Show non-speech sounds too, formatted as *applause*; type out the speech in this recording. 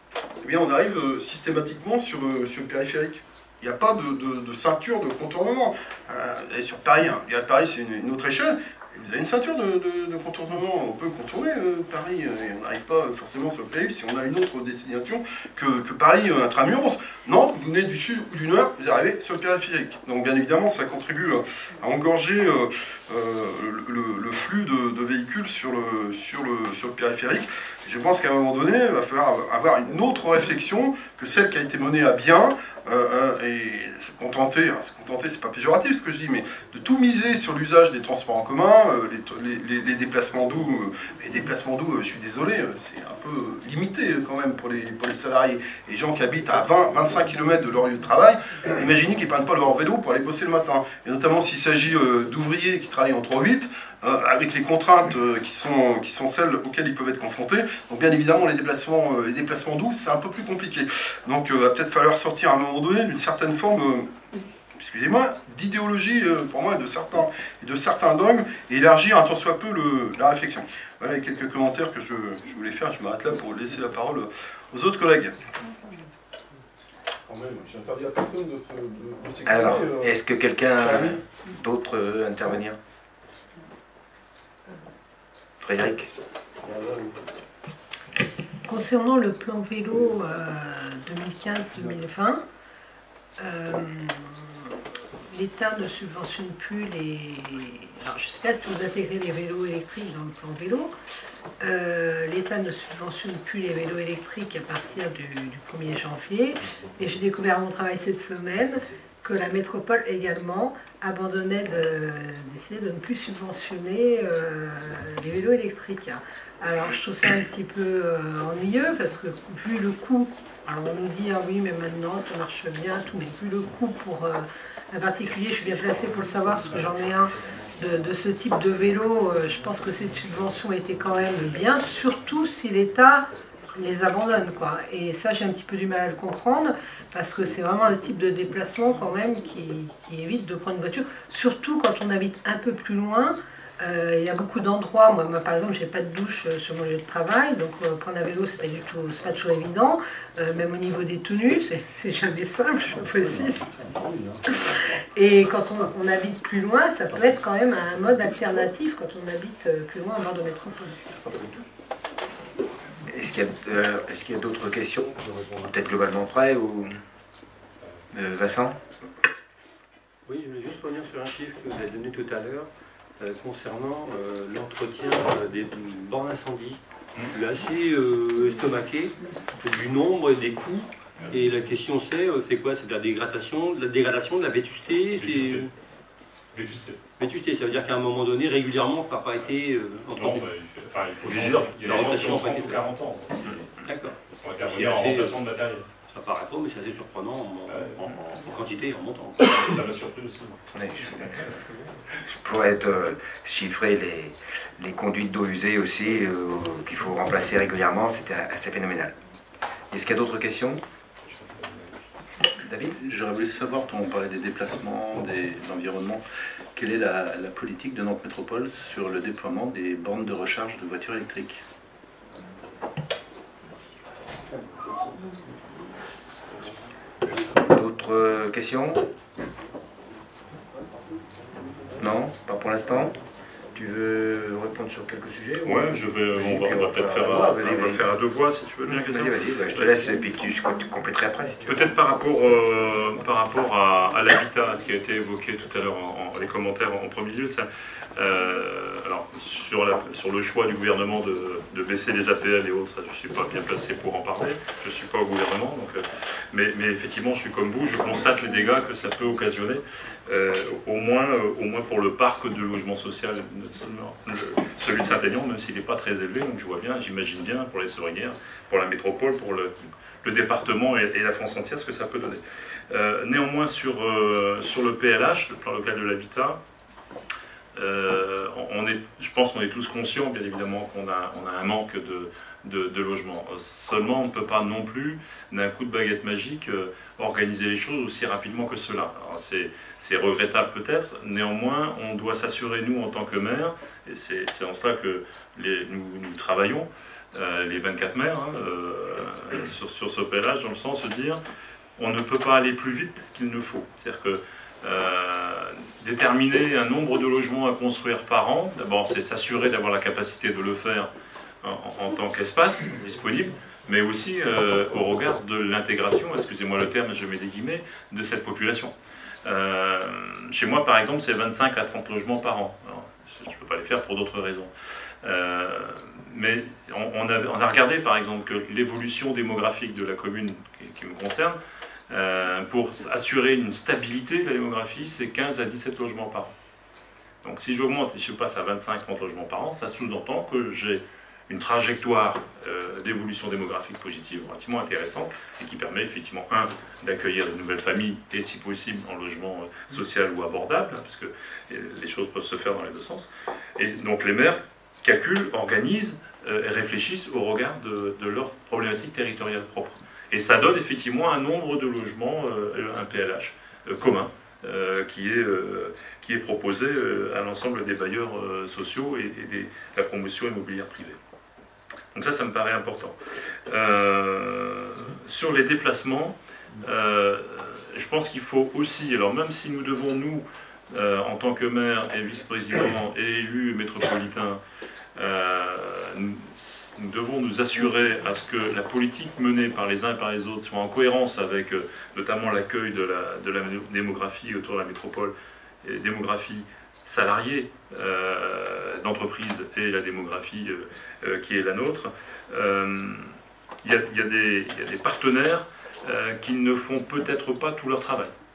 eh bien on arrive euh, systématiquement sur, euh, sur le périphérique. Il n'y a pas de, ceinture de contournement. Euh, et sur Paris, hein, Paris c'est une, autre échelle, vous avez une ceinture de, contournement, on peut contourner euh, Paris, euh, et on n'arrive pas forcément sur le périph' si on a une autre destination que, que Paris euh, intramuros. Non, vous venez du sud ou du nord, vous arrivez sur le périphérique. Donc bien évidemment, ça contribue à engorger le, flux de, véhicules sur le, sur le, sur le périphérique. Je pense qu'à un moment donné, il va falloir avoir une autre réflexion que celle qui a été menée à bien, euh, euh, et se contenter, se contenter c'est pas péjoratif ce que je dis, mais de tout miser sur l'usage des transports en commun, euh, les, déplacements doux, les déplacements doux, je suis désolé, c'est un peu limité quand même pour les, pour les salariés. Les gens qui habitent à 20, 25 km de leur lieu de travail, *coughs* imaginez qu'ils ne prennent pas leur vélo pour aller bosser le matin. Et notamment s'il s'agit d'ouvriers qui travaillent en 3-8, euh, avec les contraintes euh, qui, sont, qui sont celles auxquelles ils peuvent être confrontés. Donc bien évidemment, les déplacements, euh, les déplacements doux, c'est un peu plus compliqué. Donc il va peut-être falloir sortir à un moment donné d'une certaine forme excusez-moi, d'idéologie pour moi de certains, de certains dogmes et élargir un tant soit peu le, la réflexion. Voilà quelques commentaires que je, je voulais faire. Je m'arrête là pour laisser la parole aux autres collègues. Alors, est-ce que quelqu'un d'autre veut intervenir? Frédéric? Concernant le plan vélo 2015-2020, euh, l'État ne subventionne plus les... Alors je ne sais pas si vous intégrez les vélos électriques dans le plan vélo. Euh, L'État ne subventionne plus les vélos électriques à partir du, 1er janvier. Et j'ai découvert mon travail cette semaine que la métropole également abandonnait de décider de ne plus subventionner euh, les vélos électriques. Alors je trouve ça un petit peu euh, ennuyeux parce que vu le coût, alors on nous dit ah oui mais maintenant ça marche bien tout, mais vu le coût pour un particulier, je suis bien placé pour le savoir parce que j'en ai un de, ce type de vélo, je pense que cette subvention était quand même bien, surtout si l'État les abandonne. Quoi. Et ça, j'ai un petit peu du mal à le comprendre, parce que c'est vraiment le type de déplacement quand même qui, évite de prendre une voiture, surtout quand on habite un peu plus loin. Euh, il y a beaucoup d'endroits, moi, moi, par exemple j'ai pas de douche euh, sur mon lieu de travail, donc euh, prendre un vélo c'est pas du tout, c'est pas toujours évident, même au niveau des tenues, *laughs* c'est jamais simple, je précise. Et quand on, habite plus loin, ça peut être quand même un mode alternatif quand on habite plus loin en bord de métropole. Est-ce qu'il y a, euh, a d'autres questions? Peut-être globalement prêt ou euh, Vincent? Oui, je voulais juste revenir sur un chiffre que vous avez donné tout à l'heure concernant euh, l'entretien euh, des bornes incendie. Je suis assez euh, estomaqué du nombre et des coûts. Et la question c'est, euh, c'est quoi? C'est de la dégradation, de la dégradation, de la vétusté Vétusté. Vétusté. Vétusté, ça veut dire qu'à un moment donné, régulièrement, ça n'a pas été euh, Non, bah, il fait- enfin, il faut L'usure. Il y a des gens qui L'orientation ont n'a pas 30 été ou faite. 40 ans. D'accord. On va en C'est- remplacement de matériel. Ça paraît pas, mais c'est assez surprenant en, en- en- en quantité et en montant. Ça m'a surpris aussi. moi. Je, je pourrais être, euh, chiffrer les, les conduites d'eau usée aussi, euh, qu'il faut remplacer régulièrement, c'était assez phénoménal. Est-ce qu'il y a d'autres questions? David? J'aurais voulu savoir, on parlait des déplacements, des, de l'environnement, quelle est la, la politique de Nantes Métropole sur le déploiement des bornes de recharge de voitures électriques? D'autres euh, questions? Non? Pas pour l'instant? Tu veux répondre sur quelques sujets ou- Ouais, je vais, on va, peut-être faire, à- faire deux voix si tu veux bien. Vas-y, vas-y, je te laisse et puis tu, je, compléterai après si tu veux. Peut-être par rapport, euh, par rapport à, à l'habitat, à ce qui a été évoqué tout à l'heure en, en- les commentaires en premier lieu, ça, euh, alors sur, la- sur le choix du gouvernement de, de baisser les APL et autres, ça, je ne suis pas bien placé pour en parler, je ne suis pas au gouvernement, donc, euh, mais, mais effectivement je suis comme vous, je constate les dégâts que ça peut occasionner, au, moins, au moins pour le parc de logement social, celui de Saint-Aignan, même s'il n'est pas très élevé, donc je vois bien, j'imagine bien pour les Sorinières, pour la métropole, pour le, département et, la France entière, ce que ça peut donner. Euh, néanmoins, sur, euh, le PLH, le plan local de l'habitat, euh, je pense qu'on est tous conscients, bien évidemment, qu'on on a un manque de, de, logements. Euh, Seulement, on ne peut pas non plus, d'un coup de baguette magique, euh, organiser les choses aussi rapidement que cela. C'est regrettable peut-être, néanmoins, on doit s'assurer, nous, en tant que maires, et c'est en cela que nous, travaillons, euh, les 24 maires, hein, sur, ce PLH, dans le sens de dire on ne peut pas aller plus vite qu'il ne faut. C'est-à-dire que déterminer un nombre de logements à construire par an, d'abord c'est s'assurer d'avoir la capacité de le faire en, tant qu'espace disponible, mais aussi euh, au regard de l'intégration, excusez-moi le terme, je mets des guillemets, de cette population. Euh, chez moi, par exemple, c'est 25 à 30 logements par an. Je ne peux pas les faire pour d'autres raisons. Euh, mais on, a, regardé, par exemple, que l'évolution démographique de la commune qui, me concerne, pour assurer une stabilité de la démographie, c'est 15 à 17 logements par an. Donc si j'augmente et je passe à 25-30 logements par an, ça sous-entend que j'ai une trajectoire euh, d'évolution démographique positive relativement intéressante et qui permet effectivement, un, d'accueillir de nouvelles familles et si possible en logement euh, social ou abordable, hein, parce que euh, les choses peuvent se faire dans les deux sens. Et donc les maires calculent, organisent et réfléchissent au regard de, de leurs problématiques territoriales propres. Et ça donne effectivement un nombre de logements, un PLH commun, qui, est, qui est proposé à l'ensemble des bailleurs sociaux et, des, la promotion immobilière privée. Donc ça, ça me paraît important. Euh, sur les déplacements, euh, je pense qu'il faut aussi, alors même si nous devons, nous, euh, en tant que maire et vice-président et élus métropolitains, euh, nous, devons nous assurer à ce que la politique menée par les uns et par les autres soit en cohérence avec notamment l'accueil de la, de la démographie autour de la métropole, et démographie salariée euh, et la démographie euh, euh, qui est la nôtre. Euh, Il y, a, il y a des- partenaires euh, qui ne font peut-être pas tout leur travail.